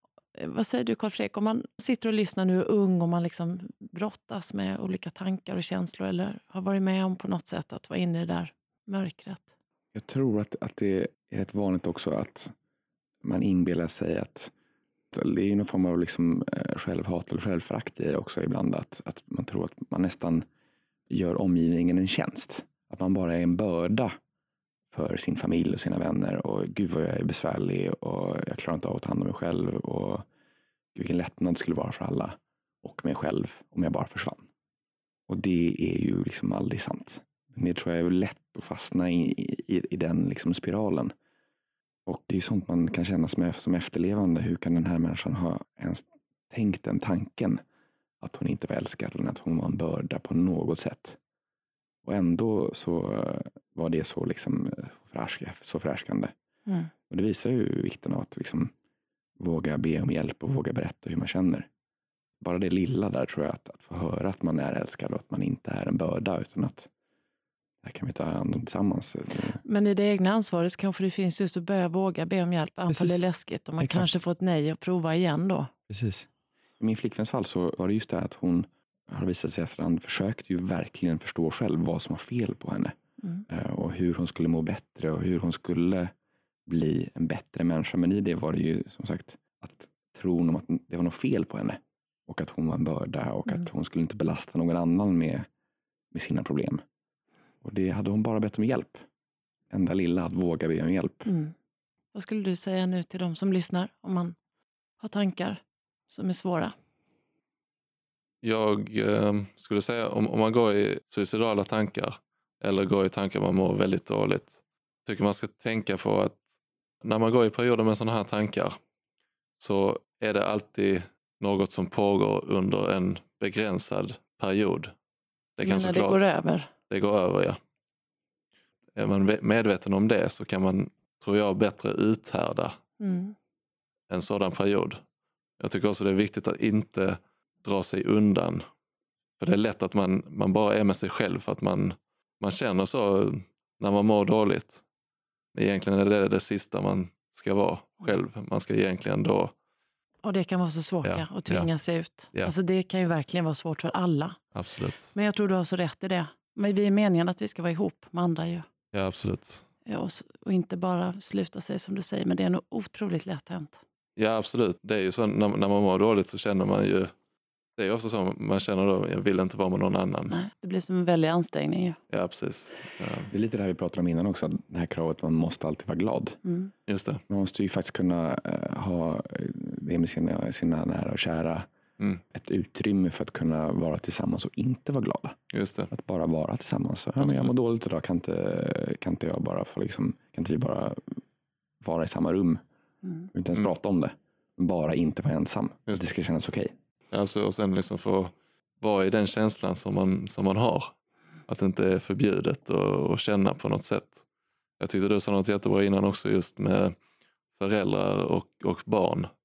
Eh, vad säger du Carl Fredrik, om man sitter och lyssnar nu och är ung och man liksom brottas med olika tankar och känslor eller har varit med om på något sätt att vara inne i det där mörkret? Jag tror att, att det är rätt vanligt också att man inbillar sig att det är någon form av liksom eh, självhat eller självförakt i det också ibland. Att, att man tror att man nästan gör omgivningen en tjänst. Att man bara är en börda för sin familj och sina vänner. Och gud vad jag är besvärlig och jag klarar inte av att ta hand om mig själv. Och vilken lättnad det skulle vara för alla och mig själv om jag bara försvann. Och det är ju liksom aldrig sant. Men det tror jag är lätt att fastna i, i, i den liksom spiralen. Och det är ju sånt man kan känna som, som efterlevande. Hur kan den här människan ha ens tänkt den tanken? Att hon inte var älskad eller att hon var en börda på något sätt. Och ändå så var det så, liksom, förärska, så förärskande. Mm. Och det visar ju vikten av att liksom våga be om hjälp och våga berätta hur man känner. Bara det lilla där tror jag, att, att få höra att man är älskad och att man inte är en börda utan att det här kan vi ta hand om tillsammans. Men i det egna ansvaret kanske det finns just att börja våga be om hjälp, anfall Precis. är läskigt och man Exakt. kanske får ett nej och prova igen då. Precis. I min flickväns fall så var det just det här att hon har visat sig efterhand försökte ju verkligen förstå själv vad som var fel på henne. Mm. Eh, Och hur hon skulle må bättre och hur hon skulle bli en bättre människa. Men i det var det ju som sagt att tron om att det var något fel på henne. Och att hon var en börda och Mm. att hon skulle inte belasta någon annan med, med sina problem. Och det hade hon bara bett om hjälp. enda lilla, att våga be om hjälp. Mm. Vad skulle du säga nu till de som lyssnar om man har tankar som är svåra? Jag eh, skulle säga om, om man går i suicidala tankar eller går i tankar man mår väldigt dåligt. tycker man ska tänka på att när man går i perioder med sådana här tankar så är det alltid något som pågår under en begränsad period. Det kan när det går över? Det går över, ja. Är man medveten om det så kan man, tror jag, bättre uthärda mm. en sådan period. Jag tycker också det är viktigt att inte dra sig undan. För det är lätt att man, man bara är med sig själv för att man, man känner så när man mår dåligt. Egentligen är det det sista man ska vara själv. Man ska egentligen då... Och det kan vara så svårt ja, att tvinga ja. sig ut. Ja. Alltså det kan ju verkligen vara svårt för alla. Absolut. Men jag tror du har så rätt i det. Men vi är meningen att vi ska vara ihop med andra ju. Ja, absolut. Och, och, inte bara sluta sig som du säger, men det är nog otroligt lätt hänt. Ja, absolut. Det är ju så när, när man mår dåligt så känner man ju det är ofta så man känner då, jag vill inte vara med någon annan. Nej, det blir som en väldig ansträngning ju. Ja, precis. Ja. Det är lite det här vi pratade om innan också, det här kravet att man måste alltid vara glad. Mm. Just det. Man måste ju faktiskt kunna uh, ha det med sina, sina nära och kära. Mm. Ett utrymme för att kunna vara tillsammans och inte vara glada. Just det. Att bara vara tillsammans. Ja, men jag mår dåligt idag, kan inte, kan inte jag bara få liksom, kan inte vi bara vara i samma rum? Mm. Inte ens mm. prata om det. Bara inte vara ensam. Just. Det ska kännas okej. Okay. Alltså, och sen liksom få vara i den känslan som man, som man har. Att det inte är förbjudet att känna på något sätt. Jag tyckte du sa något jättebra innan också just med föräldrar och, och barn.